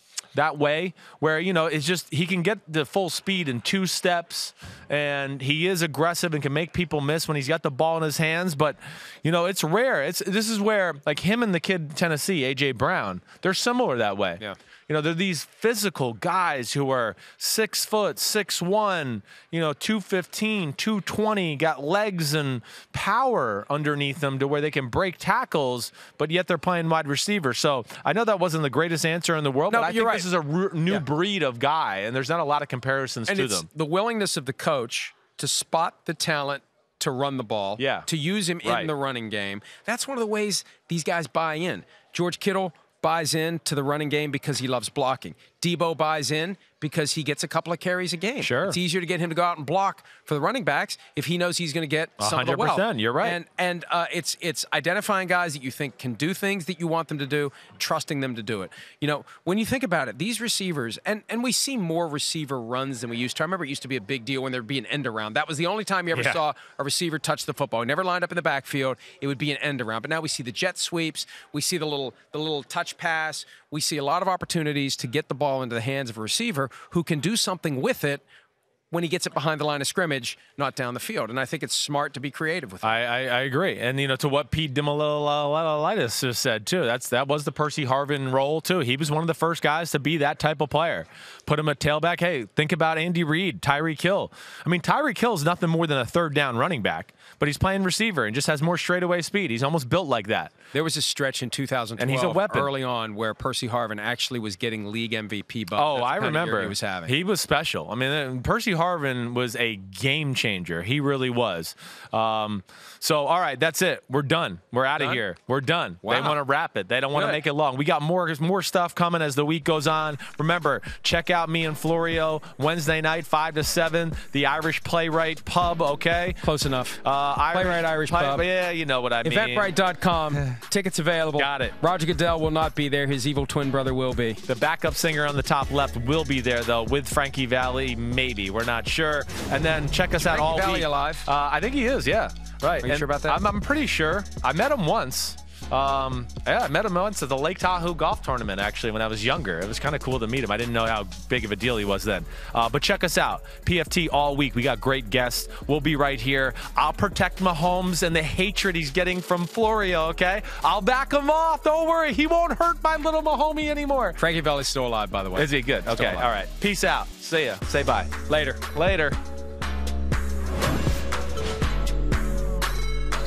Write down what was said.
that way where you know it's just he can get the full speed in two steps and he is aggressive and can make people miss when he's got the ball in his hands but you know it's rare it's this is where like him and the kid Tennessee AJ Brown they're similar that way Yeah. You know they're these physical guys who are six foot six one you know 215 220 got legs and power underneath them to where they can break tackles but yet they're playing wide receiver so I know that wasn't the greatest answer in the world No, but I think right. this is a r- new Yeah. breed of guy, and there's not a lot of comparisons and to it's them. the willingness of the coach to spot the talent to run the ball, Yeah. to use him Right. in the running game. That's one of the ways these guys buy in. George Kittle buys in to the running game because he loves blocking. Deebo buys in because he gets a couple of carries a game. Sure. It's easier to get him to go out and block for the running backs if he knows he's going to get some of the. 100%, you're right. And and uh, it's it's identifying guys that you think can do things that you want them to do, trusting them to do it. You know, when you think about it, these receivers and and we see more receiver runs than we used to. I remember it used to be a big deal when there'd be an end around. That was the only time you ever Yeah. saw a receiver touch the football. He never lined up in the backfield. It would be an end around. But now we see the jet sweeps. We see the little the little touch pass. We see a lot of opportunities to get the ball into the hands of a receiver who can do something with it when he gets it behind the line of scrimmage, not down the field. And I think it's smart to be creative with it. I, I, I agree, and you know to what Pete Damilatis just said too. That's that was the Percy Harvin role too. He was one of the first guys to be that type of player. Put him a tailback. Hey, think about Andy Reid, Tyreek Hill. I mean, Tyreek Hill is nothing more than a third down running back, but he's playing receiver and just has more straightaway speed. He's almost built like that. There was a stretch in 2012 And he's a weapon. early on where Percy Harvin actually was getting league MVP. Buzz. Oh, I kind of year remember he was having. He was special. I mean, uh, Percy Harvin was a game changer. He really was. Um, so, all right, that's it. We're done. We're out of here. We're done. They want to wrap it. They don't want to make it long. We got more more stuff coming as the week goes on. Remember, check out me and Florio Wednesday night, five to seven, the Irish Playwright Pub. Okay. Close enough. Uh, Playwright Irish Play- Pub. Yeah, you know what I mean. Eventbrite.com. Tickets available. Got it. Roger Goodell will not be there. His evil twin brother will be. The backup singer on the top left will be there though, with Frankie Valli. Maybe we're not sure. And then check us out Frankie all Valli week. alive? Uh, I think he is. Yeah. Right. Are you And sure about that? I'm, I'm pretty sure. I met him once. Um, yeah, I met him once at the Lake Tahoe golf tournament. Actually, when I was younger, it was kind of cool to meet him. I didn't know how big of a deal he was then. Uh, but check us out, PFT all week. We got great guests. We'll be right here. I'll protect Mahomes and the hatred he's getting from Florio. Okay, I'll back him off. Don't worry, he won't hurt my little Mahomie anymore. Frankie Valli's still alive, by the way. Is he good? Okay. alive. All right. Peace out. See ya. Say bye. Later. Later.